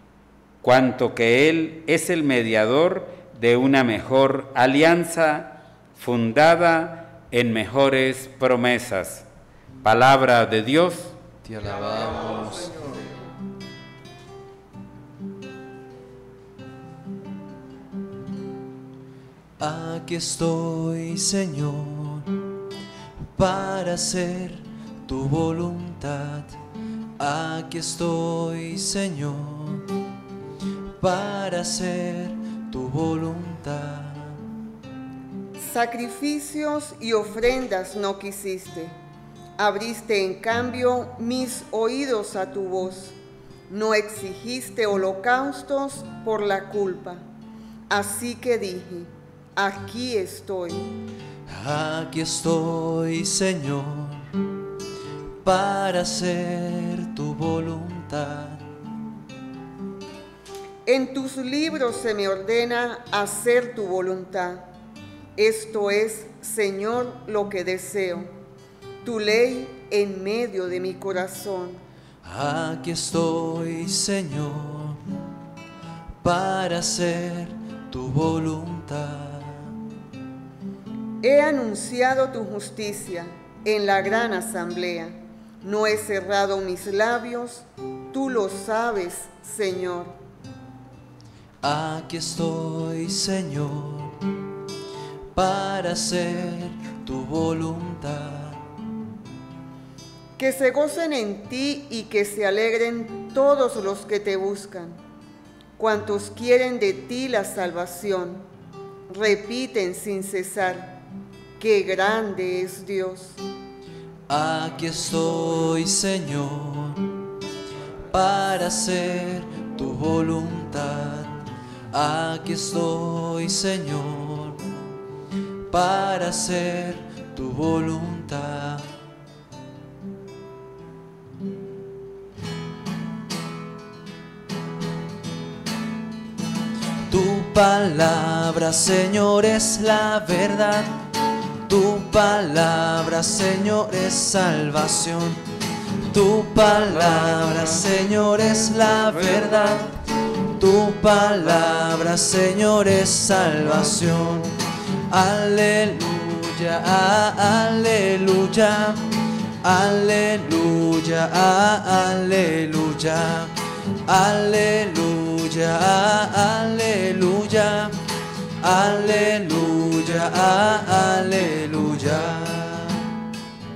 cuanto que Él es el mediador de una mejor alianza fundada en mejores promesas. Palabra de Dios. Te alabamos. Aquí estoy, Señor, para hacer tu voluntad. Aquí estoy, Señor, para hacer tu voluntad. Sacrificios y ofrendas no quisiste. Abriste en cambio mis oídos a tu voz. No exigiste holocaustos por la culpa. Así que dije, aquí estoy. Aquí estoy, Señor, para hacer tu voluntad. En tus libros se me ordena hacer tu voluntad. Esto es, Señor, lo que deseo, tu ley en medio de mi corazón. Aquí estoy, Señor, para hacer tu voluntad. He anunciado tu justicia en la gran asamblea. No he cerrado mis labios, tú lo sabes, Señor. Aquí estoy, Señor, para hacer tu voluntad. Que se gocen en ti y que se alegren todos los que te buscan, cuantos quieren de ti la salvación. Repiten sin cesar qué grande es Dios. Aquí estoy, Señor, para hacer tu voluntad. Aquí estoy, Señor, para hacer tu voluntad. Tu palabra, Señor, es la verdad tu palabra, Señor, es salvación. Tu palabra, Señor, es la verdad. Tu palabra, Señor, es salvación. Aleluya, aleluya, aleluya, aleluya, aleluya, aleluya. Aleluya, aleluya.